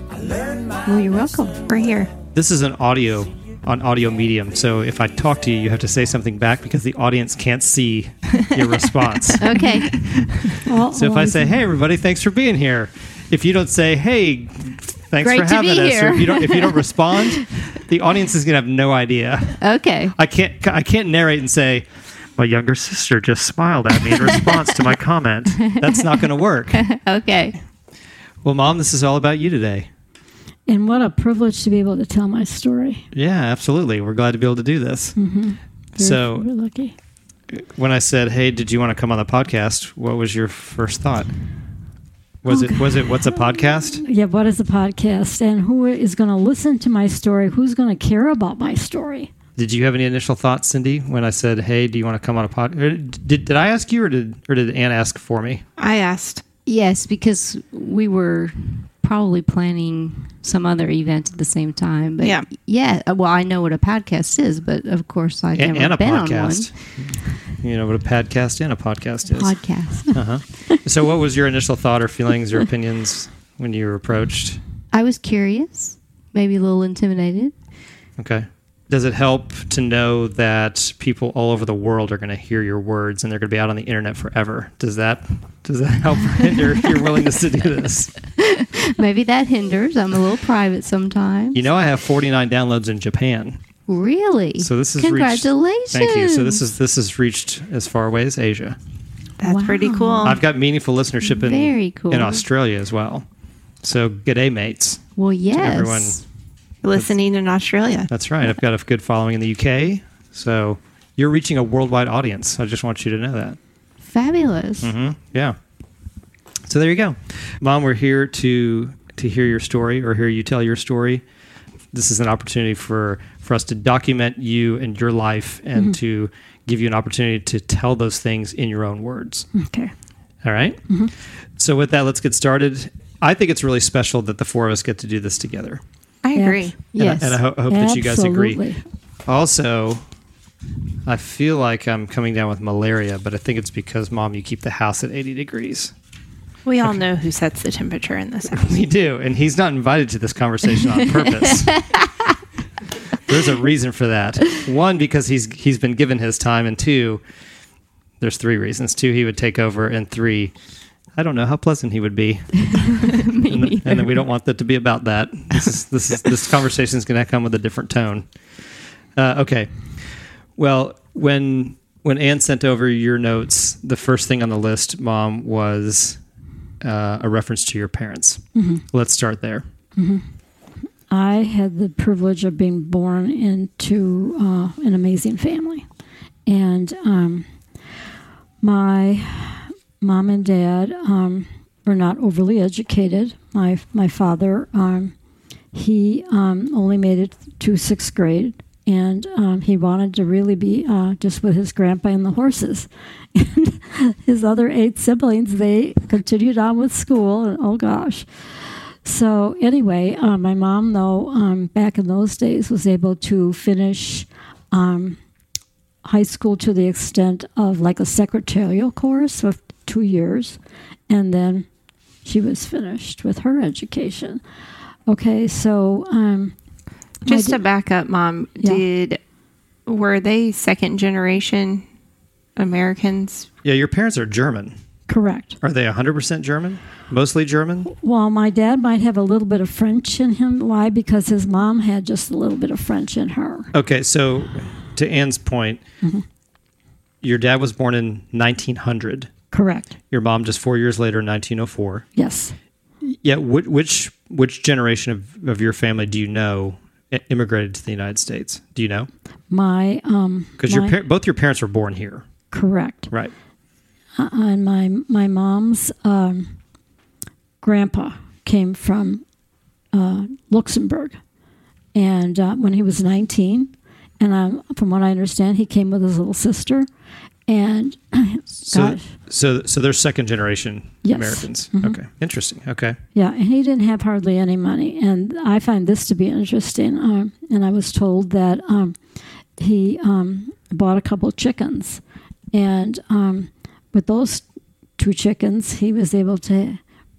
Well, you're welcome. We're here. This is an audio on audio medium, so if I talk to you, you have to say something back because the audience can't see your response. Okay. well, so if I say, "Hey, everybody, thanks for being here," if you don't say, "Hey, thanks Great for to having be us," or here. if you don't if you don't respond, the audience is gonna have no idea. okay. I can't I can't narrate and say. My younger sister just smiled at me in response to my comment. That's not going to work. Okay. Well, mom, this is all about you today. And what a privilege to be able to tell my story. Yeah, absolutely. We're glad to be able to do this. Very- So- very lucky. when I said, "Hey, did you want to come on the podcast?" What was your first thought? Was it was it what's a podcast? Yeah, what is a podcast and who is going to listen to my story? Who's going to care about my story? Did you have any initial thoughts, Cindy, when I said, "Hey, do you want to come on a pod?" or Did did I ask you, or did or did Ann ask for me? I asked. Yes, because we were probably planning some other event at the same time. But Yeah. Yeah. uh, Well, I know what a podcast is, but of course I've A- never and a been podcast. You know what a podcast and a podcast on one. is. Podcast. so, what was your initial thought or feelings or opinions when you were approached? I was curious, maybe a little intimidated. Okay. Does it help to know that people all over the world are going to hear your words and they're going to be out on the internet forever? Does that does that help hinder your willingness to do this? Maybe that hinders. I'm a little private sometimes. You know, I have 49 downloads in Japan. really? So this is congratulations. Reached, thank you. So this is this is reached as far away as Asia. That's pretty cool. I've got meaningful listenership in Very cool. in Australia as well. So good day, mates. well, yes. everyone. Listening in Australia. That's right. I've got a good following in the UK. So you're reaching a worldwide audience. I just want you to know that. Fabulous. Mm-hmm. Yeah. So there you go, Mom. We're here to to hear your story or hear you tell your story. This is an opportunity for for us to document you and your life, and to give you an opportunity to tell those things in your own words. Okay. All right? So with that, let's get started. I think it's really special that the four of us get to do this together, I Yeah. agree. Yes. and I, ho- hope that you guys agree. Absolutely. Also, I feel like I'm coming down with malaria, but I think it's because, Mom, you keep the house at 80 degrees. We all know who sets the temperature in this house. We do, and he's not invited to this conversation on purpose. there's a reason for that. One, because he's he's been given his time, and two, there's three reasons. Two, he would take over, and three, I don't know how pleasant he would be. and, th- and then we don't want that to be about that. This is this is this conversation is going to come with a different tone. Uh, okay, well, when when Anne sent over your notes, the first thing on the list, Mom, was uh, a reference to your parents. Mhm. Let's start there. I had the privilege of being born into uh, an amazing family, and um, my mom and dad um, were not overly educated. My my father, um, he um, only made it to sixth grade, and um, he wanted to really be uh, just with his grandpa and the horses. And his other eight siblings, they continued on with school, and oh gosh. So anyway, uh, my mom, though, um, back in those days, was able to finish um, high school to the extent of like a secretarial course of two years, and then she was finished with her education. Okay, so um, my Just da- to back up, mom, Yeah. did were they second generation Americans? Yeah, your parents are German. correct. Are they 100% German? Mostly German? Well, my dad might have a little bit of French in him. Why? Because his mom had just a little bit of French in her. Okay, so to Anne's point, your dad was born in 1900. Correct. Your mom just four years later, 1904. Yes. Yeah, which which, which generation of, of your family do you know i- immigrated to the United States? Do you know? My um. Because your my- par- both your parents were born here, Correct. right? Uh, and my my mom's um, grandpa came from uh, Luxembourg, and uh, when he was 19, and um, from what I understand, he came with his little sister, and So, gosh, so, so they're second generation Yes. Americans. Mhm. Okay, interesting. Okay, Yeah, and he didn't have hardly any money, and I find this to be interesting. Um, and I was told that um, he um, bought a couple chickens, and um, with those two chickens, he was able to